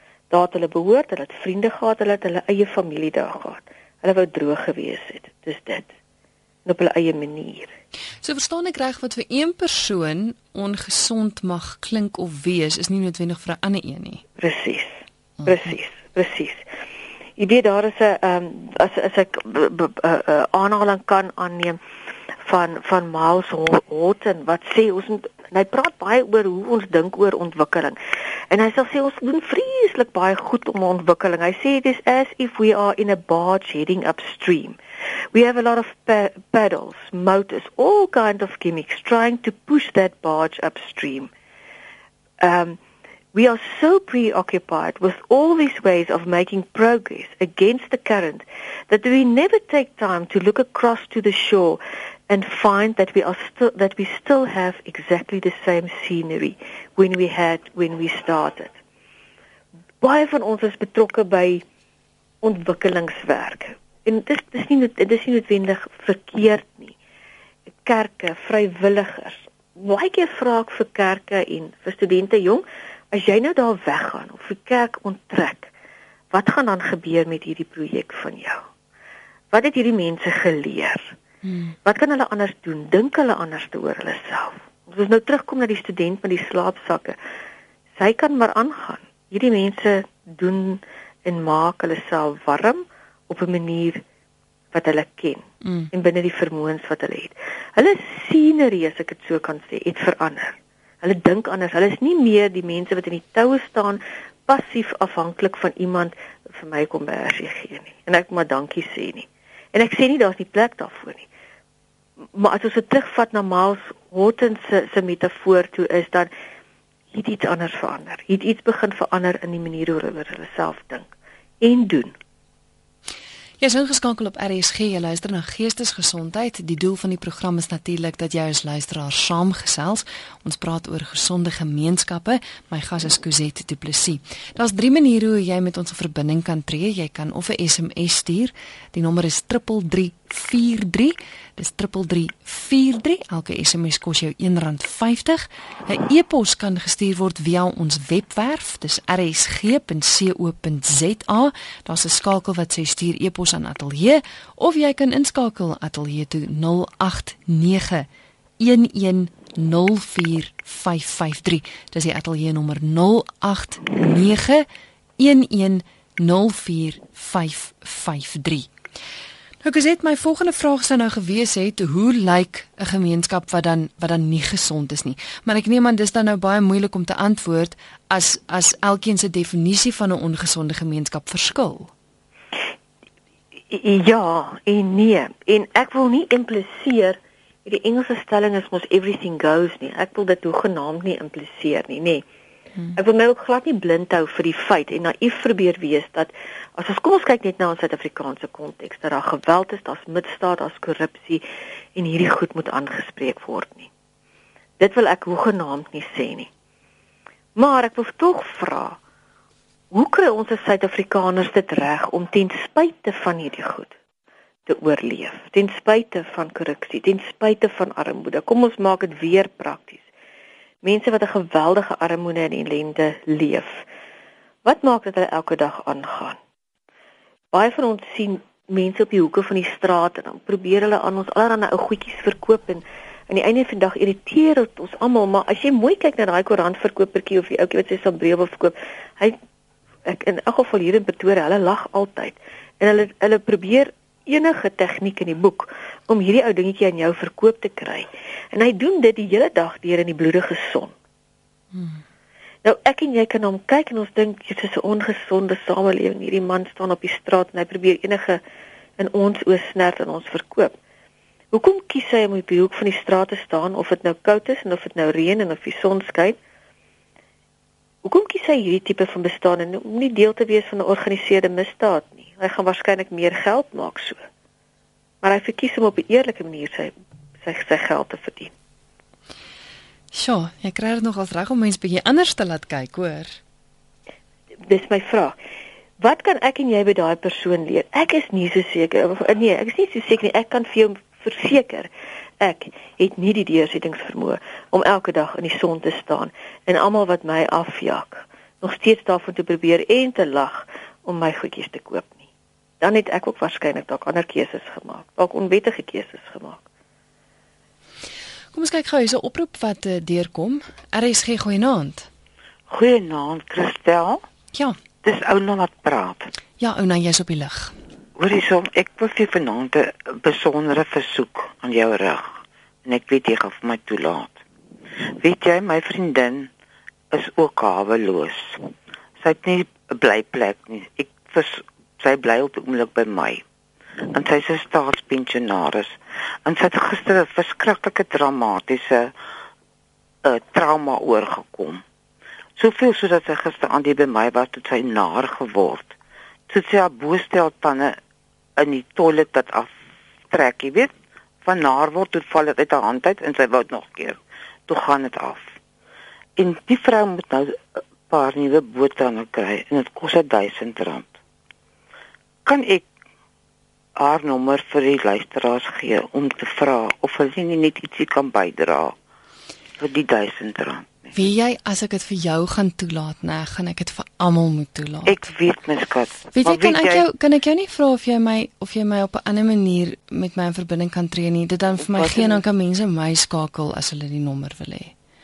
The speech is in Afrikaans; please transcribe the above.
daar het hulle behoort, hulle het vriende gehad, hulle het hulle eie familie daar gehad. Hulle wou droog gewees het. Dis dit. En op hulle eie manier. So verstaan ek reg wat vir een persoon ongesond mag klink of wees, is nie noodwendig vir 'n ander een nie. Presies. Presies. Presies. Ek weet daar is 'n ehm um, as as ek 'n aanhaling kan aanneem van van Miles Horton wat sê ons moet hy praat baie oor hoe ons dink oor ontwikkeling. En hy sê ons doen vreeslik baie goed om ontwikkeling. Hy sê it is as if we are in a barge heading upstream. We have a lot of pa paddles, motors, all kind of gimmicks trying to push that barge upstream. Um We are so preoccupied with all these ways of making progress against the current that we never take time to look across to the shore and find that we are still that we still have exactly the same scenery when we had when we started. Baie van ons is betrokke by ontwikkelingswerk. En dit dis nie dit is nie noodwendig verkeerd nie. Kerke, vrywilligers. Baie keer vra ek vir kerke en vir studente jong, As jy nou daar weggaan of die kerk onttrek, wat gaan dan gebeur met hierdie projek van jou? Wat het hierdie mense geleer? Hmm. Wat kan hulle anders doen? Dink hulle anders te oor hulle self? Ons moet nou terugkom na die student met die slaapsakke. Sy kan maar aangaan. Hierdie mense doen en maak hulle self warm op 'n manier wat hulle ken mm. en binne die vermoëns wat hulle het. Hulle sienerie as ek dit so kan sê, het verander. Hulle dink anders. Hulle is nie meer die mense wat in die toue staan passief afhanklik van iemand vir my kom bersie gee nie. En ek maar dankie sê nie. En ek sê nie daar's nie plek daarvoor nie. Maar as ons dit terugvat na Miles Horton se se metafoor toe is dan het iets anders verander. Het iets begin verander in die manier hoe hulle hulle self dink en doen. Jy is ingeskakel op RSG, jy luister na Geestesgesondheid. Die doel van die program is natuurlik dat jy as luisteraar saamgesels. Ons praat oor gesonde gemeenskappe. My gas is Cosette Du Plessis. Daar's drie maniere hoe jy met ons 'n verbinding kan tree. Jy kan of 'n SMS stuur. Die nommer is 3343. Dis 3343. Elke SMS kos jou R1.50. 'n E-pos kan gestuur word via ons webwerf. Dis rsg.co.za. Daar's 'n skakel wat sê stuur e-pos aan ateljee of jy kan inskakel ateljee toe 089 1104553. Dis die ateljee nommer 089 1104553. Nou gesit my volgende vraag sou nou gewees het hoe lyk 'n gemeenskap wat dan wat dan nie gesond is nie. Maar ek neem aan dis dan nou baie moeilik om te antwoord as as elkeen se definisie van 'n ongesonde gemeenskap verskil. Ja, en nee, en ek wil nie impliseer die Engelse stelling is mos everything goes nie. Ek wil dit hoegenaamd nie impliseer nie, nê. Nee. Hmm. Ek wil my ook glad nie blind hou vir die feit en naïef probeer wees dat as ons kom ons kyk net na ons Suid-Afrikaanse konteks dat daar geweld is, daar's misdaad, daar's korrupsie en hierdie goed moet aangespreek word nie. Dit wil ek hoegenaamd nie sê nie. Maar ek wil tog vra hoe kry ons as Suid-Afrikaners dit reg om ten spyte van hierdie goed te oorleef, ten spyte van korrupsie, ten spyte van armoede. Kom ons maak dit weer prakties mense wat 'n geweldige armoede en ellende leef. Wat maak dat hulle elke dag aangaan? Baie van ons sien mense op die hoeke van die straat en dan probeer hulle aan ons allerlei ou goedjies verkoop en aan die einde van die dag irriteer dit ons almal, maar as jy mooi kyk na daai koerantverkopertjie of die ouetjie wat sy sambreel wil verkoop, hy ek in elk geval hier in Pretoria, hulle lag altyd en hulle hulle probeer enige tegniek in die boek om hierdie ou dingetjie aan jou verkoop te kry. En hy doen dit die hele dag deur in die bloedige son. Hmm. Nou ek en jy kan hom kyk en ons dink dit is 'n ongesonde samelewing. Hierdie man staan op die straat en hy probeer enige in ons oë snert en ons verkoop. Hoekom kies hy om op die hoek van die straat te staan of dit nou koud is en of dit nou reën en of die son skyn? Hoekom kies hy hierdie tipe van bestaan en om nie deel te wees van 'n georganiseerde misdaad nie? Hy gaan waarskynlik meer geld maak so maar hy verkies om op 'n eerlike manier sy sy sy geld te verdien. Sjoe, jy kry dit nog as reg om mense bietjie anders te laat kyk, hoor. Dis my vraag. Wat kan ek en jy by daai persoon leer? Ek is nie so seker of nee, ek is nie so seker nie. Ek kan vir jou verseker ek het nie die deursettingsvermoë om elke dag in die son te staan en almal wat my afjak nog steeds daarvan te probeer en te lag om my goedjies te koop dan het ek ook waarskynlik dalk ander keuses gemaak, dalk onwettige keuses gemaak. Kom ons kyk gou hierse oproep wat uh, deurkom. RSG goeienaand. Goeienaand, Christel. Ja. Dis Ouna wat praat. Ja, Ouna, jy's op die lig. Hoorie so, ek wil vir vanaand 'n besondere versoek aan jou rig. En ek weet jy gaan vir my toelaat. Weet jy, my vriendin is ook haweloos. Sy het nie 'n blyplek nie. Ek vers sy bly op die oomblik by my. En sy is 'n staatspensionaris. En sy het gister 'n verskriklike dramatiese 'n uh, trauma oorgekom. Soveel sodat sy gister aan die by my was toe sy naar geword. Sy haar boestel tande in die toilet dat aftrek, jy weet, van naar word toe val dit uit haar hand uit en sy wou nog keer. Toe gaan dit af. En die vrou moet nou 'n paar nuwe bottande kry en dit kos 1000 rand. Kan ek haar nommer vir die luisteraars gee om te vra of hulle nie net ietsie kan bydra vir die 1000 rand? Wie jy as ek dit vir jou gaan toelaat, nee, gaan ek dit vir almal moet toelaat. Ek weet my skat. Weet jy kan ek jou kan ek jou nie vra of jy my of jy my op 'n ander manier met my in verbinding kan tree nie. Dit dan vir my Wat gee en is dan kan mense my skakel as hulle die nommer wil hê.